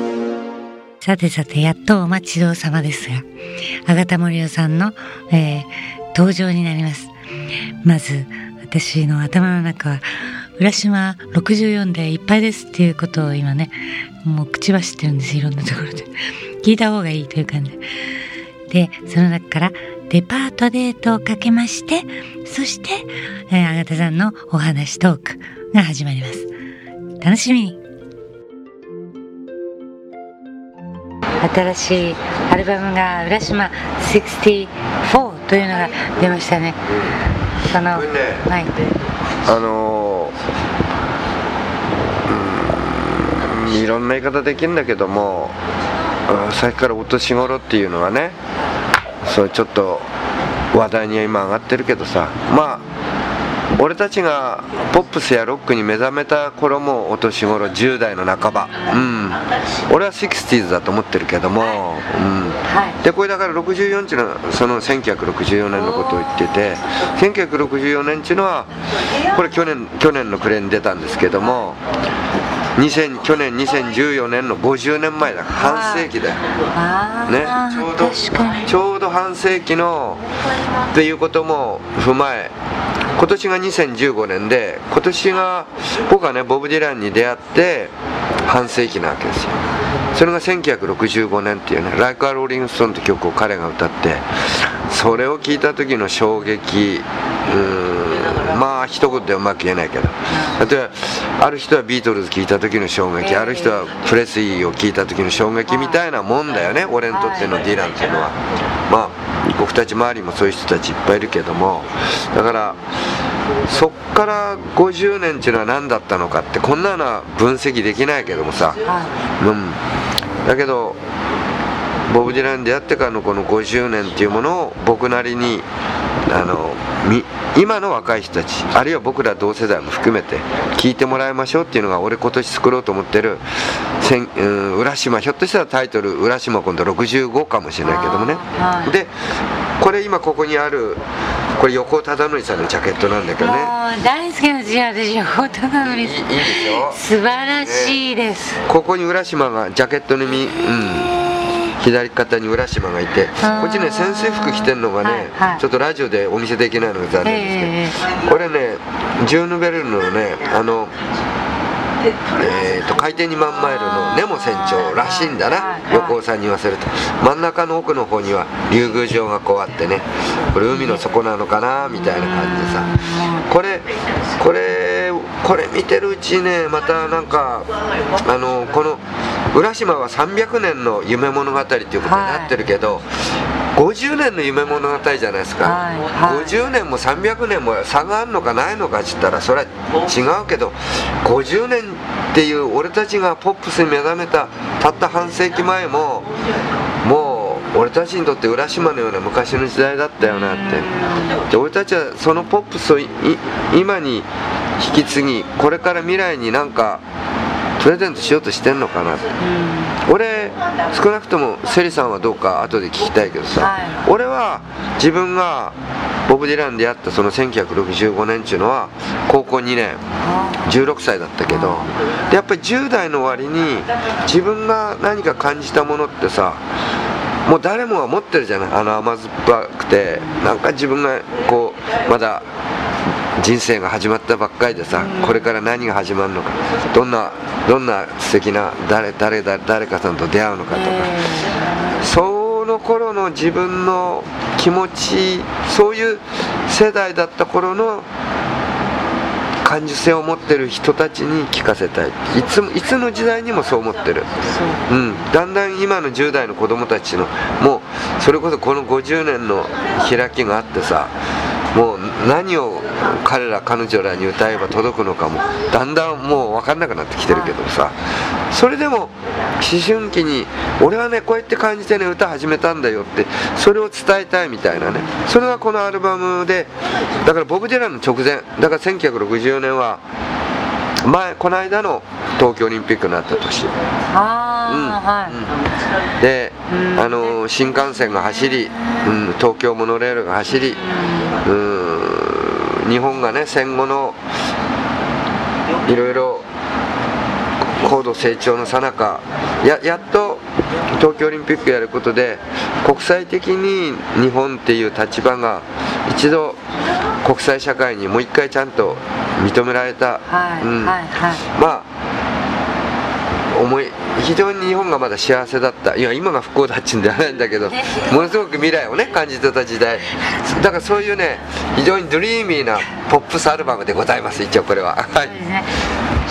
さてさて、やっとお待ちどうさまですが、あがた森代さんの、えー登場になります。まず、私の頭の中は、浦島64でいっぱいですっていうことを今ね、もう口走ってるんです、いろんなところで。聞いた方がいいという感じで。で、その中から、デパートデートをかけまして、そして、えー、あがたさんのお話トークが始まります。楽しみに新しいアルバムが浦島64というのが出ましたね。その、ねはい。あのーうーんいろんな言い方できるんだけどもうんさっきからお年頃っていうのはねそうちょっと話題には今上がってるけどさまあ俺たちがポップスやロックに目覚めた頃もお年頃10代の半ば。うん。俺は 60s だと思ってるけども、うん。はい。でこれだから64っていうのはその1964年のことを言ってて1964年っていうのはこれ去年去年の暮れに出たんですけども2000去年2014年の50年前だ。半世紀だよ。ね。ちょうど。ちょうど半世紀のっていうことも踏まえ今年が2015年で今年が僕はねボブ・ディランに出会って半世紀なわけですよ。それが1965年っていうね「Like a Rolling Stone」って曲を彼が歌ってそれを聞いた時の衝撃うーんまあ一言でうまく言えないけど。例えばある人はビートルズ聞いた時の衝撃ある人はプレスリーを聞いた時の衝撃みたいなもんだよね俺にとってのディランっていうのは。まあ僕たち周りもそういう人たちいっぱいいるけども。だからそっから50年っていうのは何だったのかってこんなのは分析できないけどもさ。うん。だけどボブ・ディランに出会ってからのこの50年っていうものを僕なりにあのみ今の若い人たちあるいは僕ら同世代も含めて聞いてもらいましょうっていうのが俺今年作ろうと思ってるうん、浦島ひょっとしたらタイトル「浦島今度65」かもしれないけどもね。はい。でこれ今ここにあるこれ横尾忠則さんのジャケットなんだけどね。大好きなんですよ、私、横田のりいいいいでしょ？素晴らしいです。ここに浦島がジャケットにみ、うん、左肩に浦島がいてこっちね先生服着てるのがね、はいはい。ちょっとラジオでお見せできないのが残念ですけど、えこれねジューヌ・ベルヌのねあのえー、と海底2万マイルのネモ船長らしいんだな。はい横尾さんに言わせると。真ん中の奥の方には竜宮城がこうあってねこれ海の底なのかなみたいな感じでさ。これこれこれ見てるうちにねまたなんかあのこの浦島は300年の夢物語っていうことになってるけど、50年の夢物語じゃないですか、はいはい。50年も300年も差があるのかないのかっつったらそれは違うけど50年っていう俺たちがポップスに目覚めたたった半世紀前ももう俺たちにとって浦島のような昔の時代だったよなって。で俺たちはそのポップスをいい今に引き継ぎこれから未来になんかプレゼントしようとしてんのかな。って俺少なくともセリさんはどうか後で聞きたいけどさ、は俺は自分がボブ・ディランでやったその1965年っていうのは高校2年。16歳だったけど。でやっぱり10代の終わりに自分が何か感じたものってさもう誰もが持ってるじゃない。あの甘酸っぱくてなんか自分がこうまだ人生が始まったばっかりでさこれから何が始まるのかどんなどんな素敵な誰誰誰誰かさんと出会うのかとかその頃の自分の気持ちそういう世代だった頃の感受性を持ってる人たちに聞かせたい。いつもいつの時代にもそう思ってる、う。ん、だんだん今の10代の子供たちのもうそれこそこの50年の開きがあってさもう何を彼ら彼女らに歌えば届くのかも。だんだんもう分かんなくなってきてるけどさ。それでも思春期に俺はねこうやって感じてね歌始めたんだよってそれを伝えたいみたいなね。それがこのアルバムでだからボブ・ディランの直前。だから1964年は前この間の東京オリンピックになった年。でうん。あの新幹線が走り、うん、東京モノレールが走り、うん、日本がね戦後のいろいろ高度成長のさなかややっと東京オリンピックやることで国際的に日本っていう立場が一度国際社会にもう一回ちゃんと認められた、はいうん。はいはい。まあ思い非常に日本がまだ幸せだった。いや今が不幸だっちゅうんじゃないんだけどものすごく未来をね感じてた時代。だからそういうね非常にドリーミーなポップスアルバムでございます一応これは。はい